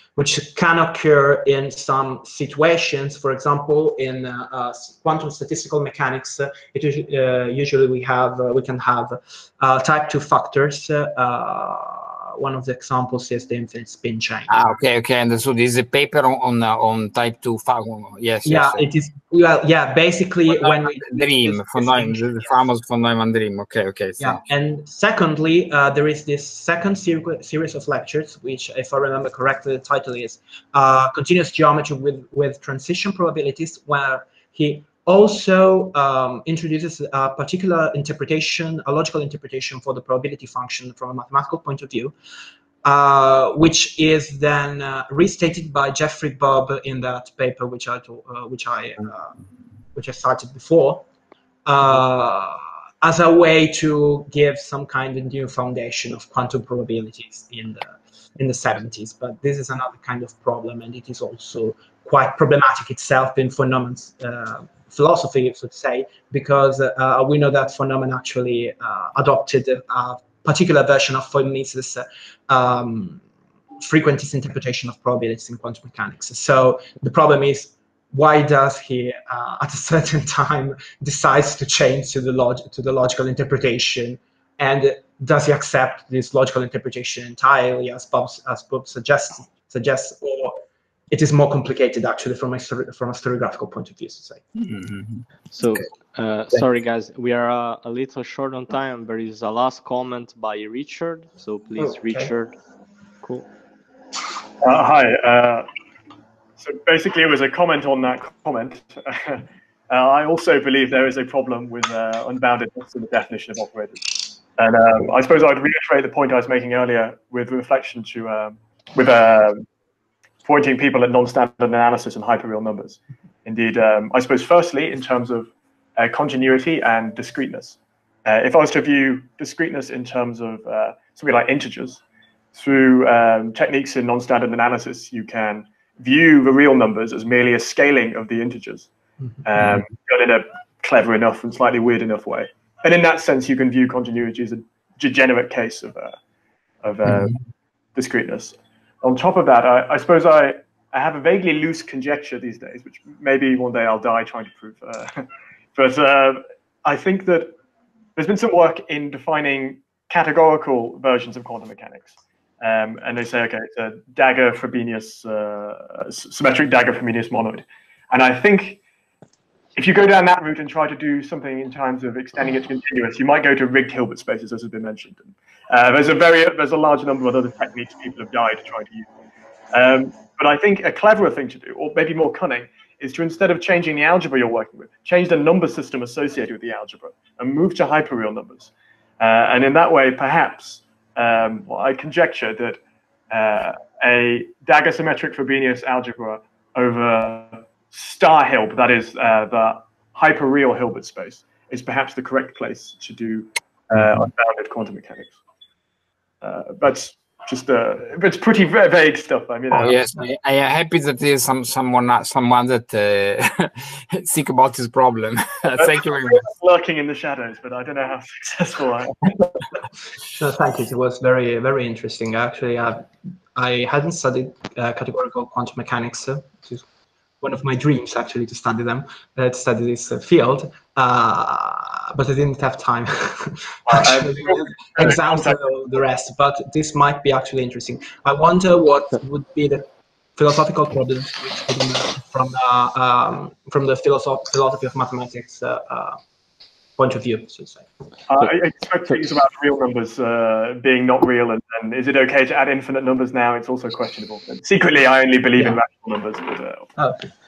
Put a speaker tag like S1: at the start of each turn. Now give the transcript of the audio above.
S1: which can occur in some situations. For example, in uh, uh, quantum statistical mechanics, uh, it usually we have we can have type two factors one of the examples is the infinite spin chain.
S2: Ah, okay, okay. And so this is a paper on on, uh, on type two. Yes.
S1: Yeah,
S2: yes.
S1: it is. Well, yeah. Basically, when we
S2: dream von Neumann, the famous von Neumann dream. Okay, okay.
S1: Yeah, and secondly, uh, there is this second ser series of lectures, which, if I remember correctly, the title is uh, "Continuous Geometry with with Transition Probabilities," where he also um, introduces a particular interpretation, a logical interpretation for the probability function from a mathematical point of view, uh, which is then uh, restated by Jeffrey Bub in that paper which I uh, which I uh, which I cited before, uh, as a way to give some kind of new foundation of quantum probabilities in the in the 70s. But this is another kind of problem, and it is also quite problematic itself in von uh, philosophy, so to say, because uh, we know that Neumann actually uh, adopted a particular version of Mises' um, frequentist interpretation of probabilities in quantum mechanics. So the problem is, why does he, uh, at a certain time, decides to change to the log to the logical interpretation, and does he accept this logical interpretation entirely, as Bub as Bub suggests suggests, it is more complicated actually from a from a historiographical point of view, to say.
S2: Mm-hmm.
S3: So, uh, sorry guys, we are uh, a little short on time. There is a last comment by Richard. So please,
S1: Okay.
S3: Richard. Cool.
S4: Uh, hi. Uh, so basically, it was a comment on that comment. uh, I also believe there is a problem with uh, unboundedness in the definition of operators. And um, I suppose I'd reiterate the point I was making earlier with reflection to um, with um pointing people at non-standard analysis and hyperreal numbers. Indeed, um, I suppose firstly in terms of uh, continuity and discreteness. Uh, if I was to view discreteness in terms of uh, something like integers, through um, techniques in non-standard analysis, you can view the real numbers as merely a scaling of the integers, um, but in a clever enough and slightly weird enough way. And in that sense, you can view continuity as a degenerate case of, uh, of uh, discreteness. On top of that, I, I suppose I, I have a vaguely loose conjecture these days, which maybe one day I'll die trying to prove. Uh, but uh, I think that there's been some work in defining categorical versions of quantum mechanics. Um, and they say, okay, it's a dagger Frobenius, uh, symmetric dagger Frobenius monoid. And I think if you go down that route and try to do something in terms of extending it to continuous, you might go to rigged Hilbert spaces, as has been mentioned. Uh, there's a very there's a large number of other techniques people have died trying to use. Um, but I think a cleverer thing to do, or maybe more cunning, is to instead of changing the algebra you're working with, change the number system associated with the algebra and move to hyperreal numbers. Uh, and in that way, perhaps, um, well, I conjecture that uh, a dagger symmetric Frobenius algebra over star Hilbert, that is uh, the hyperreal Hilbert space, is perhaps the correct place to do uh, unbounded quantum mechanics. Uh, that's just uh, it's pretty vague stuff. I mean,
S2: Oh
S4: uh,
S2: yes, I, I am happy that there is some someone someone that uh, think about this problem. Thank you very much.
S4: lurking in the shadows, but I don't know how successful I am.
S1: No, thank you. It was very, very interesting. Actually, I, I hadn't studied uh, categorical quantum mechanics. Uh, which is one of my dreams, actually, to study them, uh, to study this uh, field. Uh, but I didn't have time. actually, exams and all the rest. But this might be actually interesting. I wonder what would be the philosophical problems uh, from uh, um, from the philosoph- philosophy of mathematics uh, uh, point of view, so to say.
S4: Uh, I expect things about real numbers uh, being not real, and, and, is it okay to add infinite numbers now? It's also questionable. And secretly, I only believe yeah. in rational numbers. But,
S1: uh,